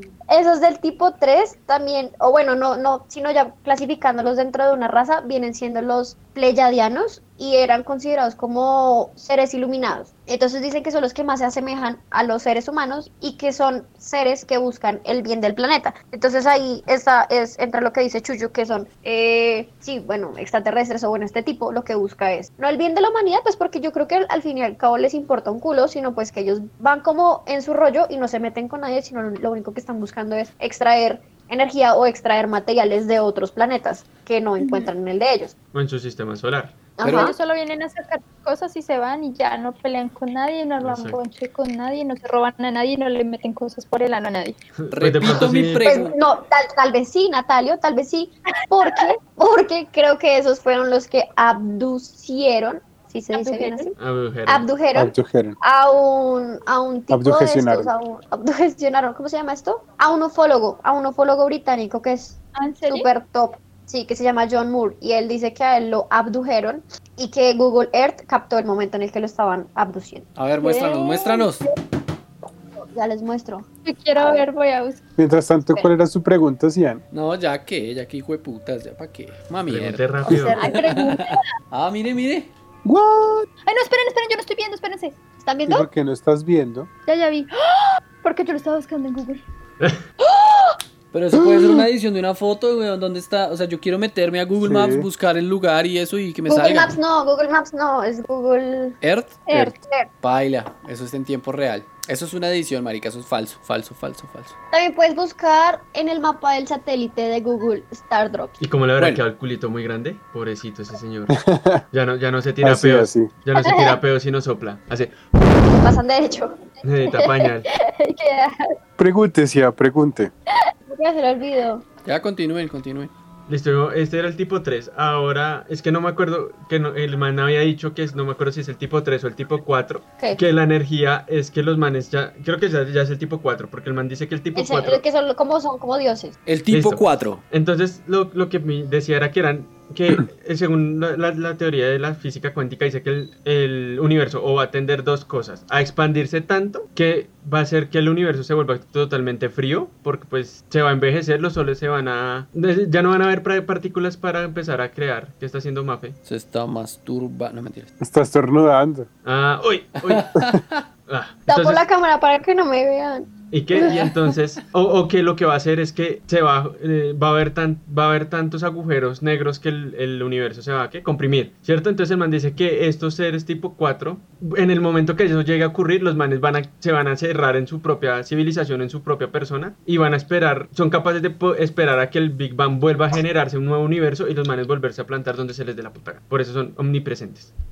Eso es del tipo 3 también, o bueno, no, no, sino ya clasificándolos dentro de una raza, vienen siendo los pleyadianos y eran considerados como seres iluminados. Entonces dicen que son los que más se asemejan a los seres humanos y que son seres que buscan el bien del planeta. Entonces ahí está, es, entra lo que dice Chuyo, que son, eh, sí, bueno, extraterrestres o bueno, este tipo lo que busca es, no el bien de la humanidad, pues porque yo creo que al, al fin y al cabo les importa un culo, sino pues que ellos van como en su rollo y no se meten con nadie, sino lo, lo único que están buscando es extraer energía o extraer materiales de otros planetas que no encuentran en el de ellos. o en su sistema solar. Pero- Ajá. Ellos solo vienen a sacar cosas y se van y ya no pelean con nadie, no arman Exacto. ponche con nadie, no se roban a nadie, no le meten cosas por el ano a nadie. Pues de pronto Repito mi sí- Pues pregunta. no, tal, tal vez sí, Natalio, tal vez sí. ¿Por qué? Porque creo que esos fueron los que abducieron, si se dice bien así, Agujero. abdujeron Abdujeron. a un, a un tipo de estos, Abdugestionaron. a un- abdugestionaron, ¿cómo se llama esto? A un ufólogo, a un ufólogo británico que es Ah, ¿En serio? super top, sí, que se llama John Moore, y él dice que a él lo abdujeron y que Google Earth captó el momento en el que lo estaban abduciendo. A ver, muéstranos, muéstranos. Ya les muestro. Yo Ah. quiero ver, voy a buscar. Mientras tanto, ¿cuál era su pregunta, Cian? No, ya que, ya que hijo de putas, ya para qué. Mami. Pregunté rápido. Ay, pregunta. Ah, mire, mire. ¿What? Ay, no, esperen, esperen, yo no estoy viendo, espérense. ¿Están ¿Y viendo? por qué no estás viendo? Ya, ya vi. ¡Ah! Porque yo lo estaba buscando en Google. Pero eso puede ser una edición de una foto, weón. ¿Dónde está? O sea, yo quiero meterme a Google Sí. Maps, buscar el lugar y eso y que me Google salga. Maps no, Google Maps no, es Google Earth, Earth. Earth. baila. Eso es en tiempo real. Eso es una edición, marica. Eso es falso, falso, falso, falso. También puedes buscar en el mapa del satélite de Google Star Drops. Y como le habrá Bueno. quedado el culito muy grande, pobrecito ese señor. Ya no, ya no se tira Así, peo. así. Ya no se tira peo si no sopla. Hace, Pasan derecho. necesita pañal. Ay, qué asco. Pregunte, Cian, pregunte. Ya se lo olvido. Ya continúen, continúen. Listo, este era el tipo 3. Ahora, es que no me acuerdo, que no- el man había dicho que es- no me acuerdo si es el tipo 3 o el tipo 4. Ok. Que la energía es que los manes ya, creo que ya, ya es el tipo 4, porque el man dice que el tipo Es- 4... que son como son como dioses. El tipo Listo. 4. Entonces, lo, lo que me decía era que eran, que eh, según la, la- la teoría de la física cuántica, dice que el, el universo o va a tender dos cosas, a expandirse tanto que va a hacer que el universo se vuelva totalmente frío, porque pues se va a envejecer, los soles se van a... Ya no van a haber pra- partículas para empezar a crear, ¿qué está haciendo Mafe? Se está masturbando. No, mentiras. Estás tornudando. Ah, uy, uy. Ah, Tapo entonces- la cámara para que no me vean. ¿Y que Y entonces, o, o que lo que va a hacer es que se va, eh, va, a haber tan, va a haber tantos agujeros negros que el, el universo se va a ¿qué? comprimir, ¿cierto? Entonces el man dice que estos seres tipo 4, en el momento que eso llegue a ocurrir, los manes van a, se van a cerrar en su propia civilización, en su propia persona, y van a esperar, son capaces de po- esperar a que el Big Bang vuelva a generarse un nuevo universo y los manes volverse a plantar donde se les dé la puta gana. Por eso son omnipresentes.